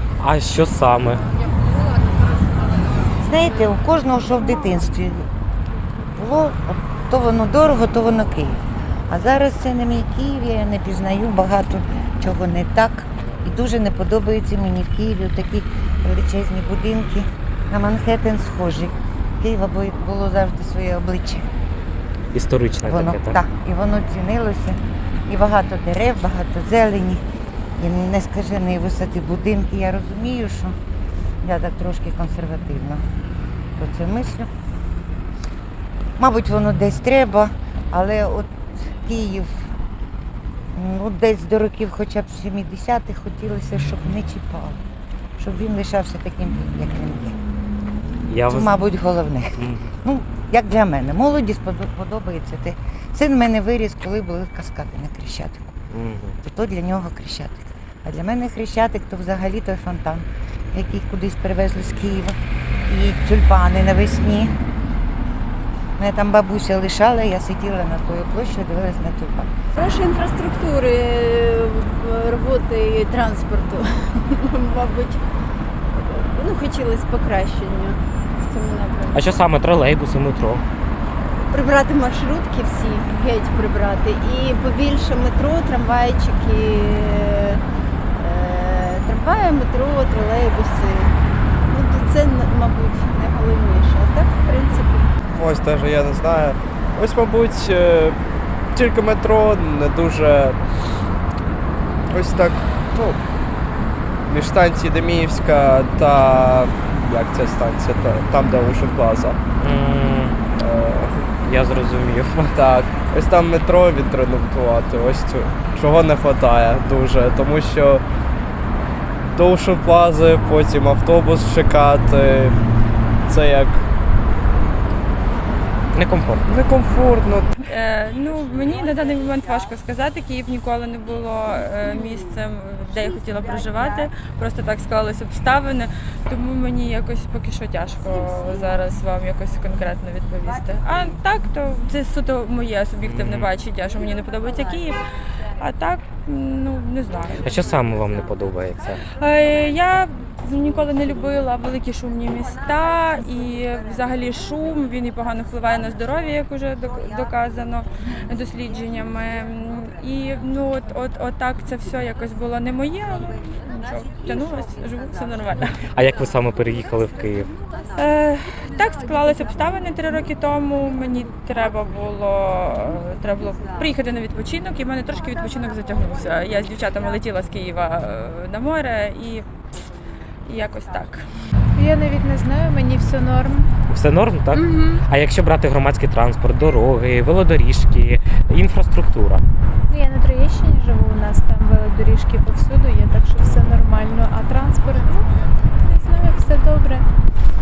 А що саме? Знаєте, у кожного що в дитинстві було, то воно дорого, то воно Київ. А зараз це не мій Київ, я не пізнаю багато чого не так. І дуже не подобається мені в Києві такі величезні будинки на Манхеттен схожі. Києва бу- було завжди своє обличчя. Історичне Воно таке, так? так, і воно цінилося. І багато дерев, багато зелені, і нескаженої висоти будинки. Я розумію, що я так трошки консервативно про це мислю. Мабуть, воно десь треба, але от Київ, ну, десь до років хоча б 70-х хотілося, щоб не чіпав, щоб він лишався таким, як він є. Я Це, вас... мабуть, головне. Мгм. Ну, як для мене. Молоді сподо- подобається те. Син в мене виріс, коли були каскади на Хрещатику. Мгм. То, то для нього Хрещатик. А для мене Хрещатик то взагалі той фонтан, який кудись перевезли з Києва. І тюльпани навесні. Мене там бабуся лишала, я сиділа на тою площі, дивилась на тюльпани. Нашої інфраструктури, е, роботи і транспорту, мабуть, ну, хотілося покращення в цьому напрямку. А що саме тролейбуси, метро? Прибрати маршрутки всі, геть прибрати. І побільше метро, трамвайчики, е, трамваї, метро, тролейбуси. Ну, то це, мабуть, найголовніше. А так, в принципі. Ось теж я не знаю. Ось, мабуть, е, тільки метро не дуже. Ось так. Ну, між станції Деміївська та. Як ця станція? Там, де Ocean Plaza. Я зрозумів. так, ось там метро відремонтувати. Ось цю. Чого не вистачає дуже. Тому що довше плази, потім автобус чекати. Це як Некомфортно. некомфортно. Е, ну мені на даний момент важко сказати. Київ ніколи не було е, місцем, де я хотіла проживати. Просто так склалися обставини. Тому мені якось поки що тяжко зараз вам якось конкретно відповісти. А так, то це суто моє суб'єктивне бачення, що мені не подобається Київ. А так, ну не знаю. А що саме вам не подобається? Е, Я ніколи не любила великі шумні міста і взагалі шум він і погано впливає на здоров'я, як уже док- доказано дослідженнями. І ну от, от, от так це все якось було не моє, але нічого, тягнулося, живу, все нормально. А як ви саме переїхали в Київ? Е, так склалися обставини три роки тому. Мені треба було, е, треба було приїхати на відпочинок, і в мене трошки відпочинок затягнувся. Я з дівчатами летіла з Києва е, на море і, і якось так. Я навіть не знаю, мені все норм. Все норм, так? Угу. А якщо брати громадський транспорт, дороги, велодоріжки, інфраструктура? Ну, я на Троєщині живу, у нас там велодоріжки повсюду є, так що все нормально. А транспорт, ну, не знаю, все добре.